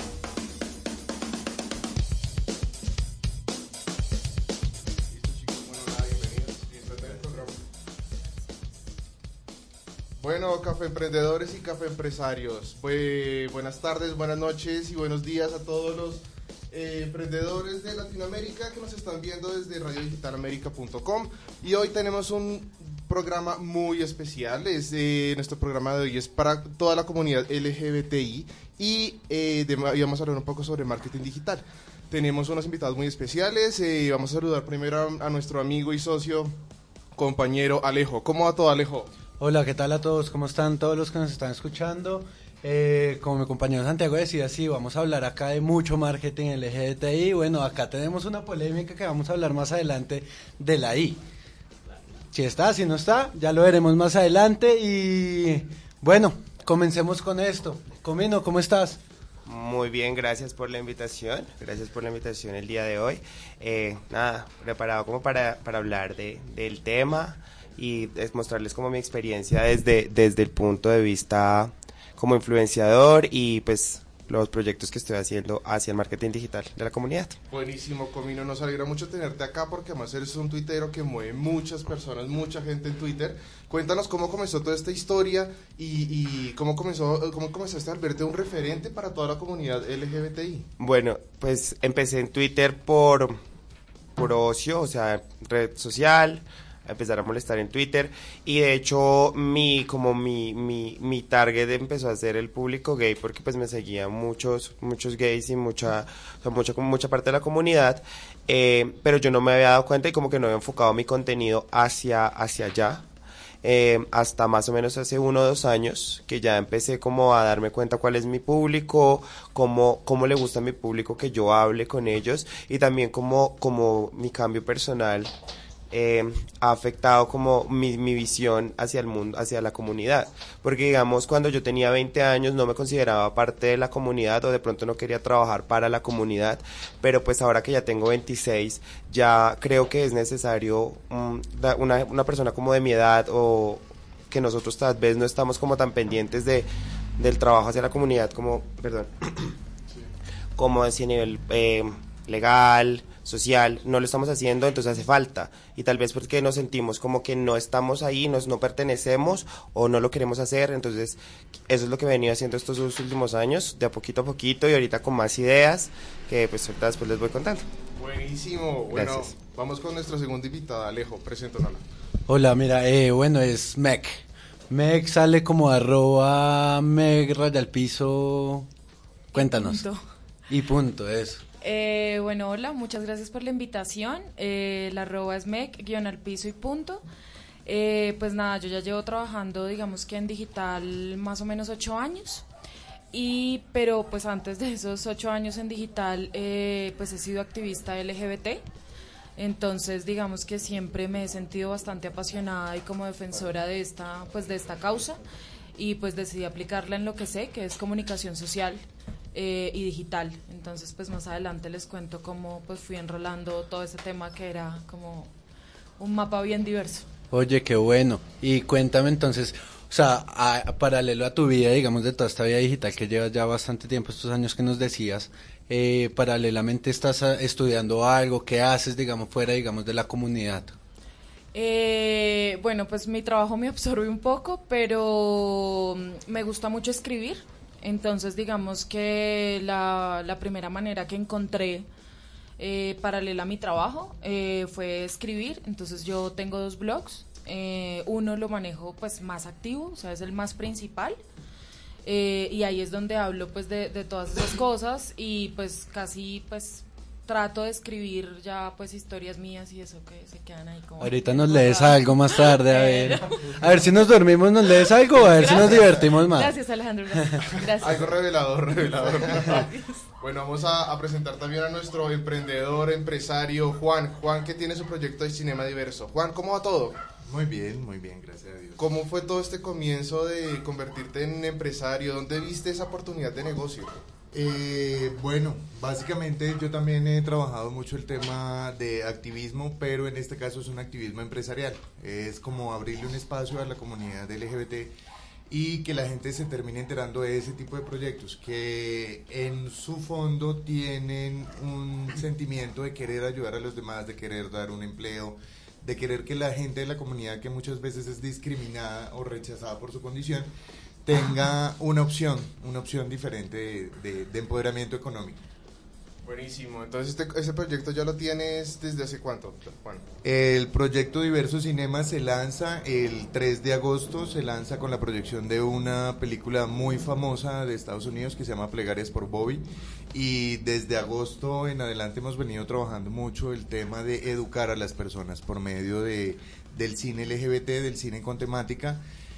Café emprendedores y café empresarios. Pues, buenas tardes, buenas noches y buenos días a todos los eh, emprendedores de Latinoamérica que nos están viendo desde radiodigitalamerica.com. Y hoy tenemos un programa muy especial. Es, eh, nuestro programa de hoy es para toda la comunidad LGBTI y eh, de, vamos a hablar un poco sobre marketing digital. Tenemos unos invitados muy especiales. Eh, vamos a saludar primero a, a nuestro amigo y socio, compañero Alejo. ¿Cómo va todo, Alejo? Hola, ¿qué tal a todos? ¿Cómo están todos los que nos están escuchando? Eh, como mi compañero Santiago decía, sí, vamos a hablar acá de mucho marketing LGBTI. Bueno, acá tenemos una polémica que vamos a hablar más adelante de la I. Si está, si no está, ya lo veremos más adelante. Y bueno, comencemos con esto. Comino, ¿cómo estás? Muy bien, gracias por la invitación. Gracias por la invitación el día de hoy. Eh, nada, preparado como para, para hablar de, del tema y es mostrarles como mi experiencia desde, desde el punto de vista como influenciador y pues los proyectos que estoy haciendo hacia el marketing digital de la comunidad. Buenísimo, Comino, nos alegra mucho tenerte acá porque además eres un tuitero que mueve muchas personas, mucha gente en Twitter. Cuéntanos cómo comenzó toda esta historia y, y cómo comenzó, cómo comenzaste a verte un referente para toda la comunidad LGBTI. Bueno, pues empecé en Twitter por, por ocio, o sea, red social, empezar a molestar en Twitter. Y de hecho mi como mi, mi, mi target empezó a ser el público gay porque pues me seguían muchos muchos gays y mucha o sea, mucha mucha parte de la comunidad. Eh, pero yo no me había dado cuenta y como que no había enfocado mi contenido hacia hacia allá. Eh, hasta más o menos hace uno o dos años que ya empecé como a darme cuenta cuál es mi público, cómo, cómo le gusta a mi público que yo hable con ellos y también como, como mi cambio personal eh, ha afectado como mi, mi, visión hacia el mundo, hacia la comunidad. Porque digamos, cuando yo tenía 20 años no me consideraba parte de la comunidad o de pronto no quería trabajar para la comunidad, pero pues ahora que ya tengo 26, ya creo que es necesario um, una, una persona como de mi edad o que nosotros tal vez no estamos como tan pendientes de, del trabajo hacia la comunidad como, perdón, como a nivel eh, legal, social, no lo estamos haciendo, entonces hace falta. Y tal vez porque nos sentimos como que no estamos ahí, nos, no pertenecemos o no lo queremos hacer. Entonces, eso es lo que he venido haciendo estos dos últimos años, de a poquito a poquito y ahorita con más ideas que pues ahorita después les voy contando. Buenísimo. Bueno, Gracias. vamos con nuestra segunda invitada, Alejo. Preséntanos. Hola, mira, eh, bueno, es Meg. Meg sale como arroba Meg raya al piso. Cuéntanos. Punto. Y punto, eso. Eh, bueno, hola, muchas gracias por la invitación. Eh, la arroba es mec, guion al piso y punto. Eh, pues nada, yo ya llevo trabajando, digamos que en digital más o menos ocho años. Y, pero pues antes de esos ocho años en digital, eh, pues he sido activista LGBT. Entonces, digamos que siempre me he sentido bastante apasionada y como defensora de esta, pues de esta causa. Y pues decidí aplicarla en lo que sé, que es comunicación social eh, y digital. Entonces, pues más adelante les cuento cómo pues fui enrolando todo ese tema que era como un mapa bien diverso. Oye, qué bueno. Y cuéntame entonces, o sea, a, a paralelo a tu vida, digamos, de toda esta vida digital que llevas ya bastante tiempo, estos años que nos decías, eh, paralelamente estás a, estudiando algo, ¿qué haces, digamos, fuera, digamos, de la comunidad? Eh, bueno, pues mi trabajo me absorbe un poco, pero mm, me gusta mucho escribir. Entonces, digamos que la, la primera manera que encontré eh, paralela a mi trabajo eh, fue escribir. Entonces, yo tengo dos blogs. Eh, uno lo manejo pues más activo, o sea, es el más principal. Eh, y ahí es donde hablo pues de, de todas esas cosas y pues casi pues trato de escribir ya pues historias mías y eso que se quedan ahí como... Ahorita nos lees algo más tarde, a ver. A ver si nos dormimos, nos lees algo, a ver si nos divertimos más. Gracias Alejandro, gracias. Algo revelador, revelador. bueno, vamos a, a presentar también a nuestro emprendedor, empresario, Juan. Juan, que tiene su proyecto de cinema diverso. Juan, ¿cómo va todo? Muy bien, muy bien, gracias a Dios. ¿Cómo fue todo este comienzo de convertirte en empresario? ¿Dónde viste esa oportunidad de negocio? Eh, bueno, básicamente yo también he trabajado mucho el tema de activismo, pero en este caso es un activismo empresarial. Es como abrirle un espacio a la comunidad LGBT y que la gente se termine enterando de ese tipo de proyectos que en su fondo tienen un sentimiento de querer ayudar a los demás, de querer dar un empleo, de querer que la gente de la comunidad que muchas veces es discriminada o rechazada por su condición tenga una opción, una opción diferente de, de- de empoderamiento económico. Buenísimo. Entonces, este, ese proyecto ya lo tienes desde hace cuánto, Juan? El proyecto Diverso Cinema se lanza el 3 de agosto, se lanza con la proyección de una película muy famosa de Estados Unidos que se llama Plegarias por Bobby y desde agosto en adelante hemos venido trabajando mucho el tema de educar a las personas por medio de, del cine LGBT, del cine con temática